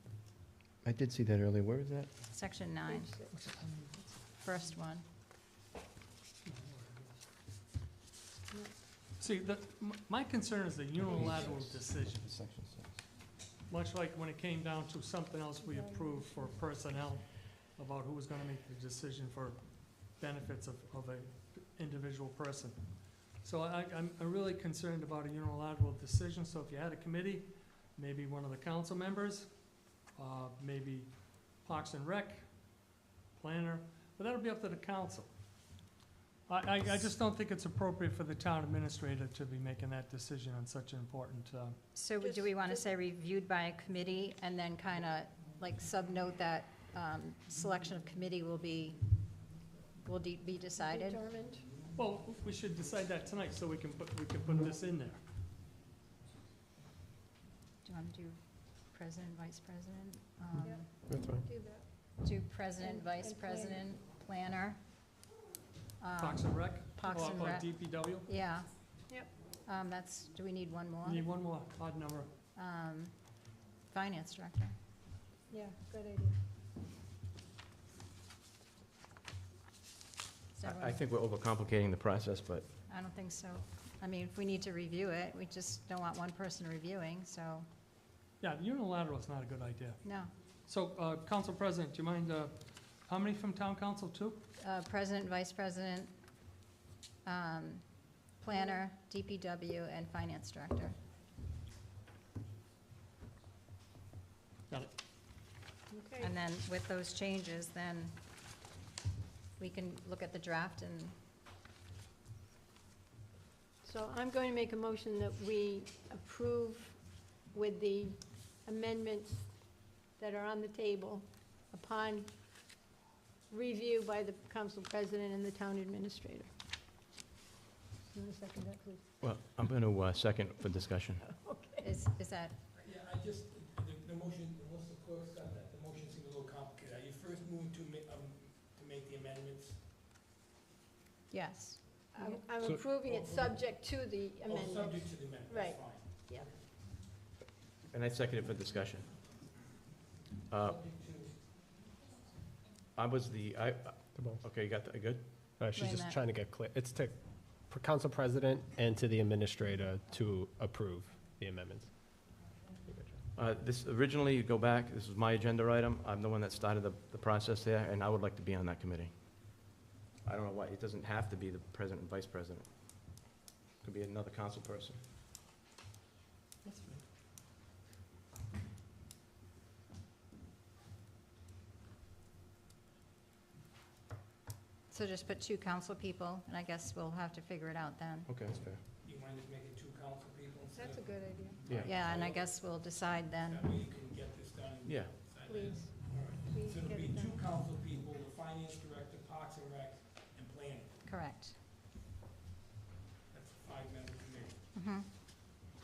I did see that earlier. Where is that? Section nine, first one. See, the, m- my concern is the unilateral decision, Section six. much like when it came down to something else we approved for personnel about who was gonna make the decision for benefits of, of a individual person. So I, I'm, I'm really concerned about a unilateral decision, so if you had a committee, maybe one of the council members, uh, maybe Parks and Rec, planner, but that'll be up to the council. I, I, I just don't think it's appropriate for the town administrator to be making that decision on such an important, uh, So do we want to say reviewed by a committee and then kind of like subnote that um, selection of committee will be, will de- be decided? Determined. Well, we should decide that tonight, so we can put, we can put this in there. Do you want to do president, vice president? um, Yeah. That's fine. Do that. Do president, And- vice and planner. president, planner? um, Parks and Rec? Parks or- and or Rec. DPW? Yeah. Yep. Um, That's, do we need one more? Need one more odd number. Um, Finance director. Yeah, good idea. Is that I right? think we're overcomplicating the process, but I don't think so. I mean, if we need to review it, we just don't want one person reviewing, so, Yeah, unilateral is not a good idea. no. So, uh, Council President, do you mind, uh, how many from Town Council, two? Uh, President, Vice President, um, Planner, DPW, and Finance Director. Okay. And then with those changes, then we can look at the draft and, So I'm going to make a motion that we approve with the amendments that are on the table upon review by the council president and the town administrator. You want to second that, please? Well, I'm going to second for discussion. Okay. is, is that, Yeah, I just, the, the motion, once the clerk's got uh, that, the motion seems a little complicated. Are you first moving to ma- um, to make the amendments? yes. I'm- I'm So- approving it subject to the Oh, amendment. subject to the amendment, Right. that's fine. And I second it for discussion. Uh, Subject to, I was the, I, okay, you got that, good? Uh, Wait a She's just minute. trying to get clear. It's to for council president and to the administrator to approve the amendments. Uh, This, originally, you go back, this was my agenda item. I'm the one that started the, the process there, and I would like to be on that committee. I don't know why, it doesn't have to be the president and vice president. Could be another council person. That's fine. So just put two council people, and I guess we'll have to figure it out then. Okay, that's fair. you mind just making two council people instead That's a of? good idea, Yeah. Yeah, and I guess we'll decide then. That way you can get this done. Yeah, inside the- please. All right. Please So it'll get be it done. two council people, the finance director, parks and rec, and planning. Correct. That's a five-member committee. Mhm.